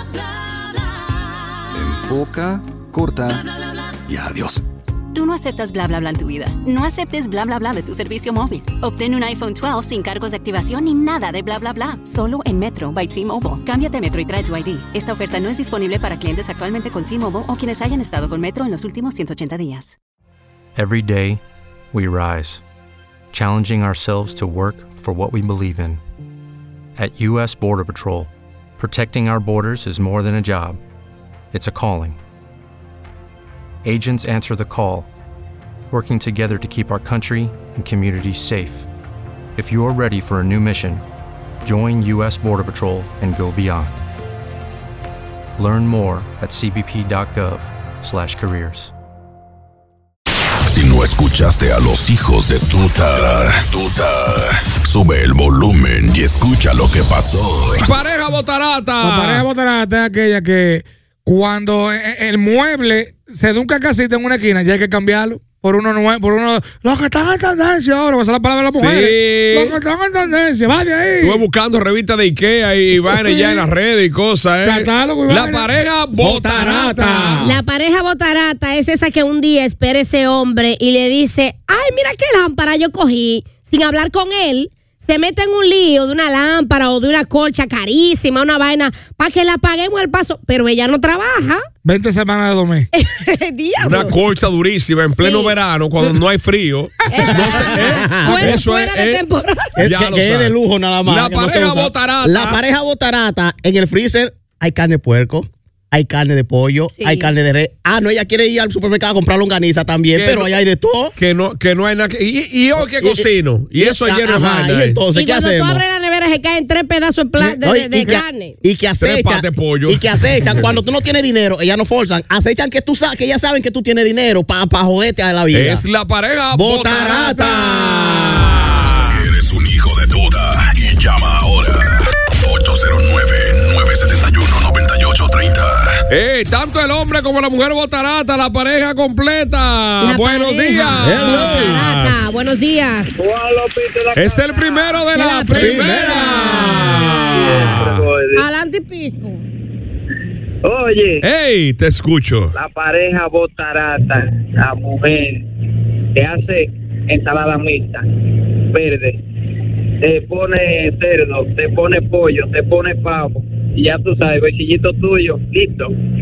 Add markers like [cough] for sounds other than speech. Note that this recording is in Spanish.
Enfoca, corta y adiós. Tú no aceptas bla bla bla en tu vida. No aceptes bla bla bla de tu servicio móvil. Obtén un iPhone 12 sin cargos de activación ni nada de bla bla bla. Solo en Metro by T-Mobile. Cámbiate a Metro y trae tu ID. Esta oferta no es disponible para clientes actualmente con T-Mobile o quienes hayan estado con Metro en los últimos 180 días. Every day, we rise, challenging ourselves to work for what we believe in. At U.S. Border Patrol, protecting our borders is more than a job, it's a calling. Agents answer the call, working together to keep our country and communities safe. If you're ready for a new mission, join U.S. Border Patrol and go beyond. Learn more at cbp.gov/careers. Si no escuchaste a los hijos de tuta, tuta, sube el volumen y escucha lo que pasó. Pareja botarata. La pareja botarata es aquella que cuando e- el mueble se da un cacacito en una esquina, ya hay que cambiarlo por uno nuevo, por uno. Los que están en tendencia ahora, vas a la palabra de las mujeres. Sí. Los que están en tendencia, va de Estuve ahí. buscando revistas de Ikea [laughs] y vaina ya en las redes y cosas, ¿eh? Catálogo y La vaina. pareja botarata. La pareja botarata es esa que un día espera ese hombre y le dice, ay, mira qué lámpara yo cogí, sin hablar con él. Se mete en un lío de una lámpara o de una colcha carísima, una vaina, para que la paguemos al paso, pero ella no trabaja. [laughs] 20 semanas de dormir. Diablo. Una colcha durísima en pleno Sí. Ah, verano cuando no hay frío. No sé, ¿eh? Fuera- Eso fuera es- eh. de es- temporada. Es Ya que, lo que es sabes. de lujo nada más. La que no se pareja usa. botarata. La pareja botarata. En el freezer hay carne de puerco, hay carne de pollo, Sí. hay carne de res. Ah, no, ella quiere ir al supermercado a comprar longaniza también, Que pero no- allá hay de todo. Que no, que no hay nada. que- Y, y yo que Y- y- cocino. Y, eso ayer no es Ajá, vaina. Y ¿eh? entonces, y ¿qué cuando hacemos? tú abres la nevera se caen tres pedazos de, pla- de- Oye, de- de y que- carne. Y que acechan. patas de pollo. Y que acechan. Cuando tú no tienes dinero, ellas no forzan. Acechan que tú sabes, que ellas saben que tú tienes dinero para joderte a la vida. Es la pareja Botarata. Si eres un hijo de tuta y llama ahora. 809-971-9830. Eh, tanto el hombre como la mujer botarata, la pareja completa. La Ah, Buenos pareja días. Botarata, buenos días. Es el primero de la, la primera. Adelante y pico. Oye, Ey, te escucho. la pareja botarata, la mujer que hace ensalada mixta, verde, te pone cerdo, te pone pollo, te pone pavo, y ya tú sabes, bolsillito tuyo, listo.